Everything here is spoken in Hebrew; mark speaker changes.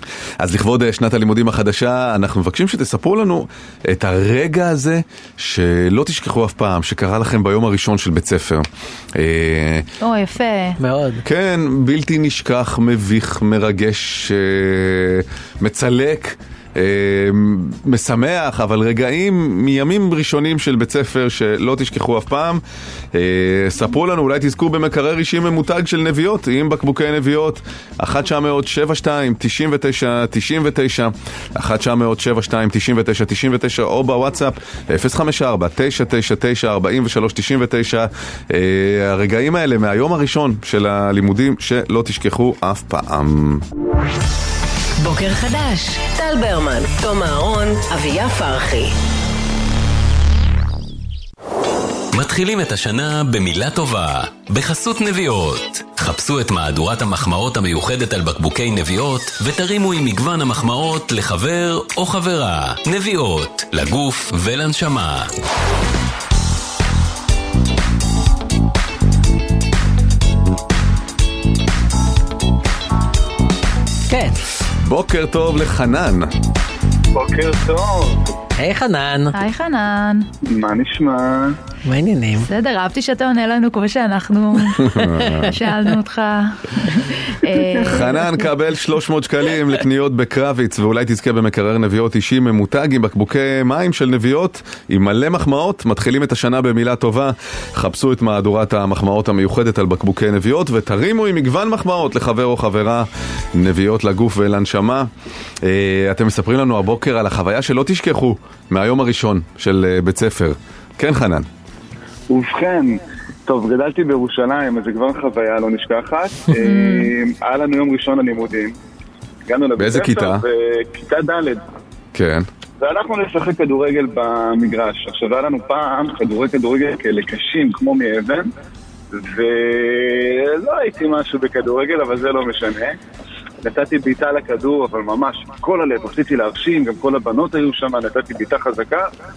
Speaker 1: אז לכבוד אה, שנת הלימודים החדשה, אנחנו מבקשים שתספרו לנו את הרגע הזה שלא תשכחו אף פעם, שקרה לכם ביום הראשון של בית ספר. אה,
Speaker 2: או, יפה.
Speaker 3: מאוד.
Speaker 1: כן, בלתי נשכח, מביך, מרגש, אה, מצלק, אה, משמח, אבל רגעים מימים ראשונים של בית ספר שלא תשכחו אף פעם. אה, ספרו לנו, אולי תזכו במקרר אישי ממותג של נביעות, עם בקבוקי נביעות, 1-900-72-99-99, 1-900-72-99-99, או בוואטסאפ, 054-999-4399. אה, הרגעים האלה מהיום הראשון של הלימודים שלא תשכחו אף פעם.
Speaker 4: בוקר חדש, טל ברמן, תום אהרון, אביה פרחי.
Speaker 5: מתחילים את השנה במילה טובה, בחסות נביעות. חפשו את מהדורת המחמאות המיוחדת על בקבוקי נביעות, ותרימו עם מגוון המחמאות לחבר או חברה. נביעות, לגוף ולנשמה.
Speaker 3: כן.
Speaker 1: בוקר טוב לחנן.
Speaker 6: בוקר
Speaker 7: כן.
Speaker 6: טוב,
Speaker 3: היי חנן,
Speaker 2: היי חנן.
Speaker 6: מה נשמע?
Speaker 3: מה העניינים?
Speaker 2: בסדר, אהבתי שאתה עונה לנו כמו שאנחנו שאלנו אותך. אה,
Speaker 1: חנן, קבל 300 שקלים לקניות בקרביץ, ואולי תזכה במקרר נביעות אישי ממותג עם בקבוקי מים של נביעות, עם מלא מחמאות, מתחילים את השנה במילה טובה. חפשו את מהדורת המחמאות המיוחדת על בקבוקי נביעות, ותרימו עם מגוון מחמאות לחבר או חברה, נביעות לגוף ולנשמה. אה, אתם מספרים לנו הבוקר על החוויה שלא תשכחו מהיום הראשון של אה, בית ספר. כן, חנן.
Speaker 6: ובכן, טוב, גדלתי בירושלים, אז זה כבר חוויה לא נשכחת. אה, היה לנו יום ראשון ללימודים. הגענו לבית
Speaker 1: באיזה
Speaker 6: ספר,
Speaker 1: כיתה?
Speaker 6: בכיתה ד',
Speaker 1: כן.
Speaker 6: והלכנו לשחק כדורגל במגרש. עכשיו, היה לנו פעם כדורי כדורגל כאלה קשים, כמו מאבן, ולא הייתי משהו בכדורגל, אבל זה לא משנה. נתתי בעיטה לכדור, אבל ממש, כל הלב, רציתי להרשים, גם כל הבנות היו שם, נתתי בעיטה חזקה,